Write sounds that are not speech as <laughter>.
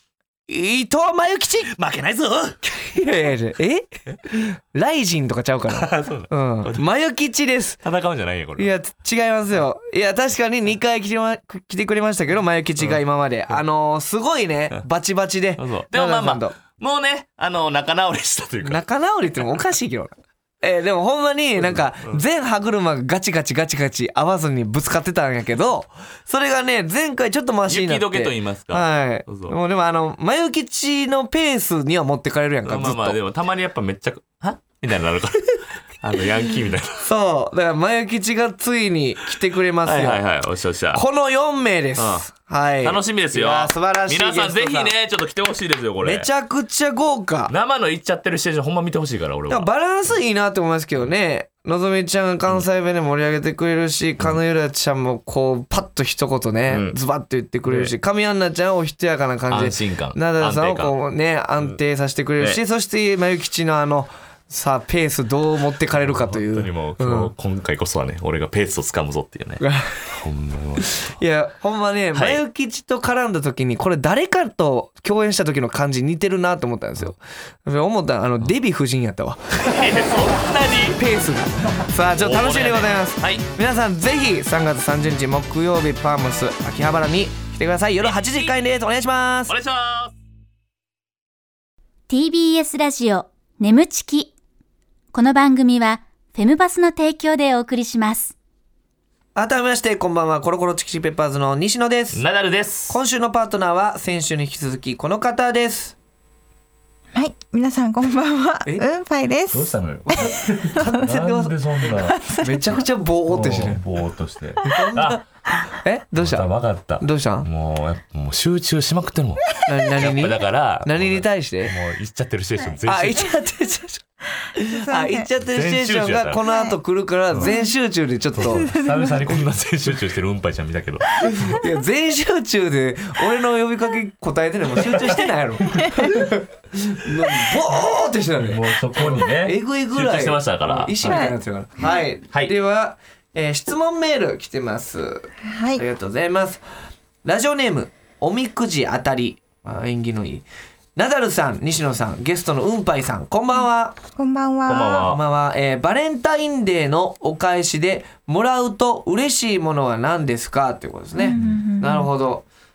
伊藤真由吉負けないぞ <laughs> いやいやいやえ <laughs> ライジンとかちゃうからあそうだうん。マヨ吉です。戦うんじゃないよ、こいれ。や、違いますよ。いや、確かに2回来て,、ま、来てくれましたけど、マヨ吉が今まで。あのー、すごいね、バチバチで。そうそうでもまあまあナダルさんもうね、あの、仲直りしたというとか。仲直りってのもおかしいけどな。えーでもほんまになんか全歯車がガチガチガチガチ合わずにぶつかってたんやけどそれがね前回ちょっとマシになって雪解けと言いますか。はいそうそうもうでもあのマヨ吉のペースには持ってかれるやんかずっまあと、まあ、でもたまにやっぱめっちゃ、はみたいになるから。 <laughs> あの、ヤンキーみた <laughs> いな。そうだからマヨ吉がついに来てくれますよ、はいはいはい、おっしゃおっしゃ。この4名です。うはい。楽しみですよいや。素晴らしい。皆さんぜひゲストね、ちょっと来てほしいですよ、こさん。れ。めちゃくちゃ豪華。生の行っちゃってるシチュエーションほんま見てほしいから、俺なんかは。バランスいいなって思いますけどね。のぞみちゃんが関西弁で盛り上げてくれるし、かのゆらちゃんもこう、パッと一言ね、うんズバッと言ってくれるし、かみあんなちゃんをおひとやかな感じで安、心感。なだらさんを安定感こうね、安定させてくれるし、ねそして、まゆきちのあの、さあ、ペースどう持ってかれるかとい本当にう。もう、今日今回こそはね、俺がペースを掴むぞっていうね。ほんまにもういや、ほんまね、まはいゆきちと絡んだ時に、これ誰かと共演した時の感じ似てるなと思ったんですよ。思ったのあの、デヴィ夫人やったわ。えそんなにペースが。さあ、ちょっと楽しみでございます。はい皆さん、ぜひ3月30日木曜日、パームス秋葉原に来てください。夜8時開演です。お願いしますお。願いします TBS ラジオ眠ちきこの番組はフェムバスの提供でお送りします改めまして、こんばんは。コロコロチキチキペッパーズの西野です。ナダルです今週のパートナーは、先週に引き続き、この方です。はい、皆さんこんばんは。えうんぱいです。たのよなんでそんなめちゃくちゃぼーってしてる。ぼーっとして <laughs> えどうした分かったどうしたんもうやっぱもう集中しまくってるもんな何にだから何に対しもてう行っちゃってるシチュエーション全あ、身いちゃってちゃ。すいまあせ行んっちゃってるシチュエーションがこの後来るから全集中でちょっと久々にこんな全集中してるうんぱいちゃん見 <laughs> たけどいや全集中で俺の呼びかけ答えてるのもう集中してないやろもうボーってしてたねもうそこにねえぐいぐらい集中してましたから意志みたいになってるからはい、はいでは、えー質問メール来てますはありいがとうございます。ラジオネーム、おみくじあたり。あ縁起のいい。ナダルさん、西野さん、ゲストのうんぱいさん、こんばんは。こんばんはこんばんはこんばんは。えーバレンタインデーのお返しでもらうと嬉しいものは何ですかっていうことですね。なるほど。